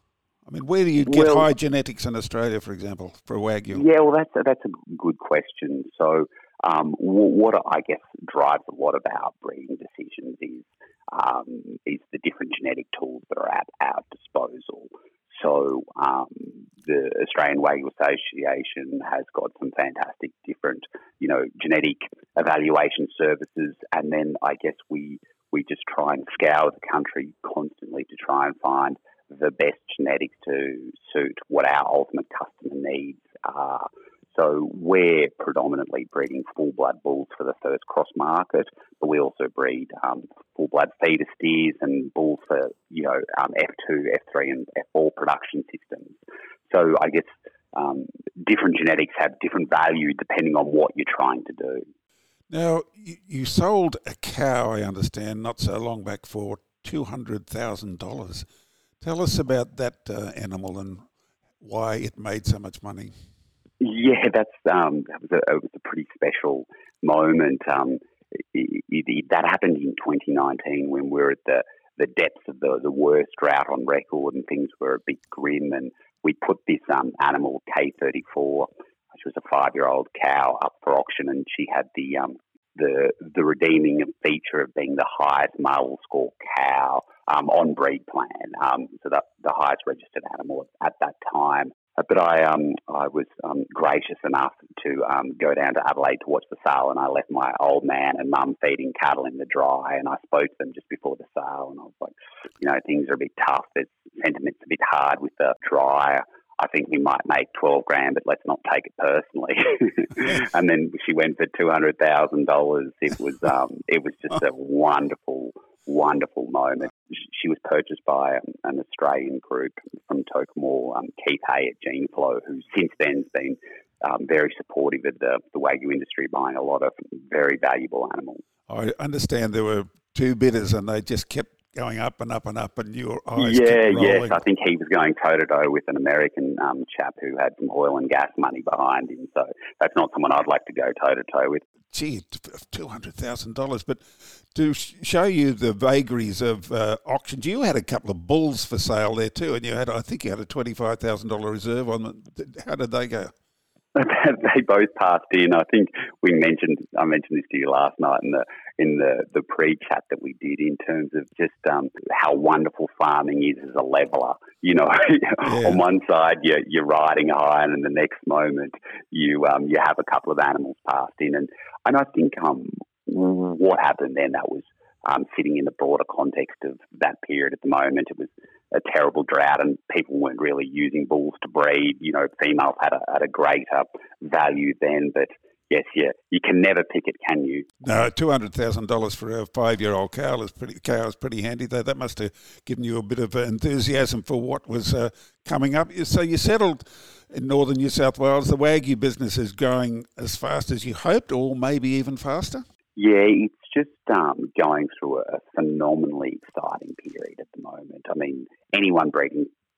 I mean, where do you get well, high genetics in Australia, for example, for wagyu? Yeah, well, that's a, that's a good question. So um, what I guess drives a lot of our breeding decisions is um, is the different genetic tools that are at our disposal. So um, the Australian Wagyu Association has got some fantastic different, you know, genetic evaluation services, and then I guess we we just try and scour the country constantly to try and find the best genetics to suit what our ultimate customer needs are. So we're predominantly breeding full blood bulls for the first cross market, but we also breed um, full blood feeder steers and bulls for you know um, F2, F3, and F4 production systems. So I guess um, different genetics have different value depending on what you're trying to do. Now you sold a cow, I understand, not so long back for two hundred thousand dollars. Tell us about that uh, animal and why it made so much money. Yeah, that's um, that was a, it was a pretty special moment. Um, it, it, that happened in 2019 when we were at the the depths of the, the worst drought on record and things were a bit grim. And we put this um, animal K34, which was a five year old cow, up for auction, and she had the um, the the redeeming feature of being the highest male score cow um, on BREEDPLAN, um, so that the highest registered animal at that time. But I um, I was um, gracious enough to um, go down to Adelaide to watch the sale, and I left my old man and mum feeding cattle in the dry, and I spoke to them just before the sale, and I was like, you know, things are a bit tough. There's sentiment's a bit hard with the dry. I think we might make 12 grand, but let's not take it personally. and then she went for $200,000. It was, um, it was just a wonderful, wonderful moment. She was purchased by an Australian group from Tokemore, um, Keith Hay at GeneFlow, who since then has been um, very supportive of the, the Wagyu industry, buying a lot of very valuable animals. I understand there were two bidders and they just kept going up and up and up, and your eyes. Yeah, yes, I think he was going toe to toe with an American um, chap who had some oil and gas money behind him. So that's not someone I'd like to go toe to toe with. Gee, two hundred thousand dollars. But to show you the vagaries of uh, auctions, you had a couple of bulls for sale there too, and you had, I think, you had a twenty-five thousand dollar reserve on them. How did they go? they both passed in. I think we mentioned I mentioned this to you last night in the in the, the pre chat that we did in terms of just um, how wonderful farming is as a leveler. You know, yeah. on one side you're, you're riding high, and in the next moment you um, you have a couple of animals passed in, and and I think um, what happened then that was um, sitting in the broader context of that period at the moment. It was a terrible drought and people weren't really using bulls to breed. You know, females had a, had a greater value then, but yes, yeah, you can never pick it, can you? No, two hundred thousand dollars for a five-year-old cow is pretty cow is pretty handy. Though that must have given you a bit of enthusiasm for what was uh, coming up. So you settled in northern New South Wales. The wagyu business is going as fast as you hoped, or maybe even faster. Yeah, it's just um, going through a phenomenally exciting period at the moment. I mean, anyone breeding,